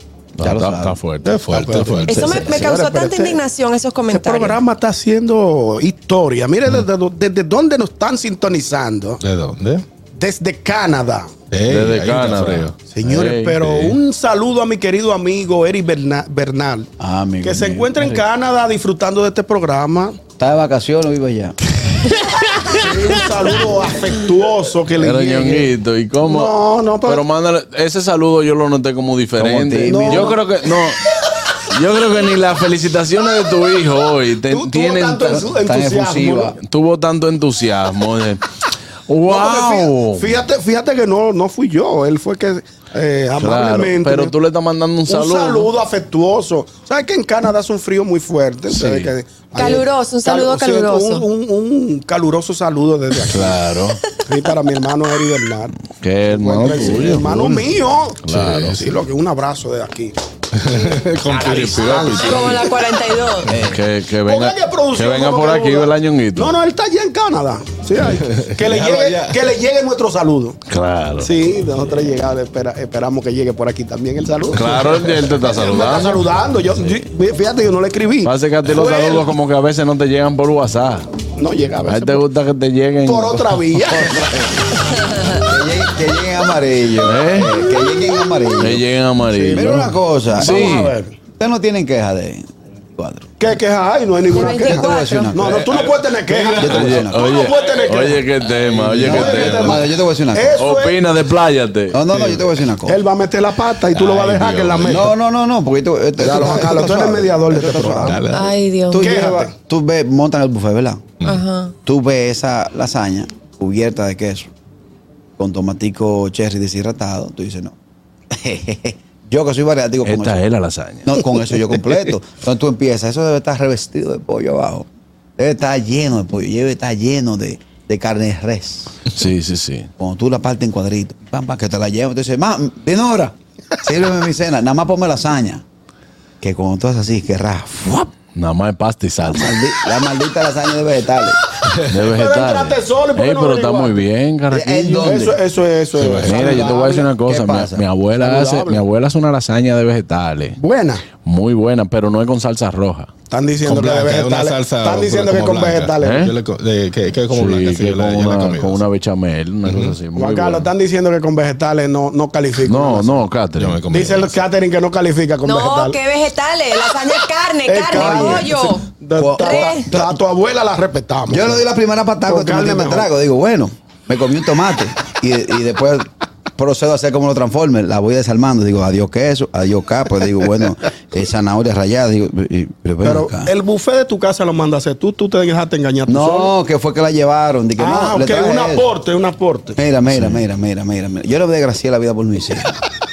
Ya lo Está, sabe. está fuerte. Qué fuerte, qué fuerte. Eso me, me señora, causó pero tanta este- indignación esos Este comentarios. programa está haciendo historia. Mire Mm. desde, desde dónde nos están sintonizando. ¿De dónde? Desde Canadá. Ey, ahí Desde está Canadá. frío. Señores, Ey, pero sí. un saludo a mi querido amigo Eric Berna- Bernal, Ah, amigo que se mío. encuentra en Canadá disfrutando de este programa. Está de vacaciones, vive allá. Y un saludo afectuoso que le Pero llegue. ñonguito, ¿y cómo? No, no, pero- pero. mándale. Ese saludo yo lo noté como diferente. Como tímido. yo creo que. No. Yo creo que ni las felicitaciones de tu hijo hoy te, Tú- tuvo tienen. tanto tan- ensu- tan efusiva. tuvo tanto entusiasmo. de- No, porque ¡Wow! fí- Fíjate, fíjate que no, no fui yo, él fue que eh, Claro, amablemente. pero tú le estás mandando un un saludo, saludo. afectuoso. ¿Sabes que en Canadá hace un frío muy fuerte? ¿Sabes que- Caluroso, un saludo Cal- o sea, caluroso. Un, un- un caluroso saludo desde aquí. Claro. Sí, para mi hermano Eri Bernal. Qué hermano Encuentra- sí, tuyo. hermano mío. Claro. Sí, sí, lo que un abrazo desde aquí. Con piripiropi. Como la 42. Que, que Porque venga, hay que producir que venga uno por que aquí, duda. ¿verdad, ñonguito? No, no, él está allá en Canadá. Sí, ahí. que, le Déjalo llegue, allá. que le llegue nuestro saludo. Claro. Sí, nosotros llegamos, espera- esperamos que llegue por aquí también el saludo. Claro, él te está Él me está saludando. saludando. Yo, yo- fíjate, yo no le escribí. Pasa que a ti los Fue él. saludos como que a veces no te llegan por WhatsApp. No llegaba. A ti te gusta que te lleguen. Por otra vía. Que lleguen, que lleguen amarillo. ¿Eh? Que lleguen amarillo. Te llegan amarillo. Mira una cosa. Sí. Vamos a ver. Ustedes no tienen queja de cuadro. ¿Qué queja hay? No hay ninguna De queja. 24. No, no, tú no puedes tener queja. Yo te voy a decir una Tú no puedes tener oye, queja. oye, qué tema, oye, No, qué no, tema. no, yo te voy a decir una cosa. Eso es- Opina, despláyate. No, no, no, yo te voy a decir una cosa. Él va a meter la pata y tú lo vas a dejar que en la meta. No, no, no, no, porque tú, esto- Ya, esto- lo, esto Carlos, está tú eres suave. mediador de este Esto está suave. programa. Ay, Dios. Tú Quéjate. llevas, tú ves, montan el buffet, ¿verdad? Ajá. Tú ves esa lasaña cubierta de queso con tomatico cherry deshidratado. Tú dices, no. yo que soy variático con Esta eso. es la lasaña. No, con eso yo completo. Entonces tú empiezas, eso debe estar revestido de pollo abajo. Debe estar lleno de pollo, debe estar lleno de, de carne de res. Sí, sí, sí. Cuando tú la partes en cuadritos, pam, pam, que te la llevo. Entonces, ma, viene ahora, sírveme mi cena, nada más ponme lasaña. Que cuando tú haces así, que ra, ¡fuap! Nada más es pasta y salsa. Maldi- la maldita lasaña de vegetales. De vegetales. entraste solo, ¿y por qué Ey, no pero está averiguaste? muy bien, ¿En Carraquillo. dónde? Eso, eso es, eso es. Mira, yo te voy a decir una cosa. ¿Qué Mi, pasa? mi abuela hace, Saludable. mi abuela hace una lasaña de vegetales. Buena. Muy buena, pero no es con salsa roja. Están diciendo Con que de blanca, vegetales. una salsa están como- diciendo que como con blanca. vegetales. ¿Eh? Yo le co- de- que, que es como Sí, blanca, sí, que yo la, con, yo la he una, comido. con una bechamel, una cosa así. muy Juan Carlos, buena. están diciendo que con vegetales no, no califica. No, no, Catherine. Yo me he comido Dice el esa. catering que no califica con No, vegetales. qué vegetales. Lasaña es carne, Es carne, carne. pollo. De- Cu- ta- Tres. ta- a tu abuela la respetamos. Yo le doy la primera patada Con con carne carne me mejor. trago. Digo, bueno, me comí un tomate y, y después procedo a hacer como lo transforme. La voy desarmando. Digo, adiós queso, adiós capo. Digo, bueno, eh, zanahoria rallada. Digo, y- pero, ven Pero acá. el buffet de tu casa lo manda a hacer. Tú, tú te dejaste engañar tú solo. no, que fue que la llevaron. Dije, Ah, no, le ok, traje un eso. aporte, un aporte. Mira, mira, mira, mira, mira, mira. Yo le desgracié la vida por mis hijos.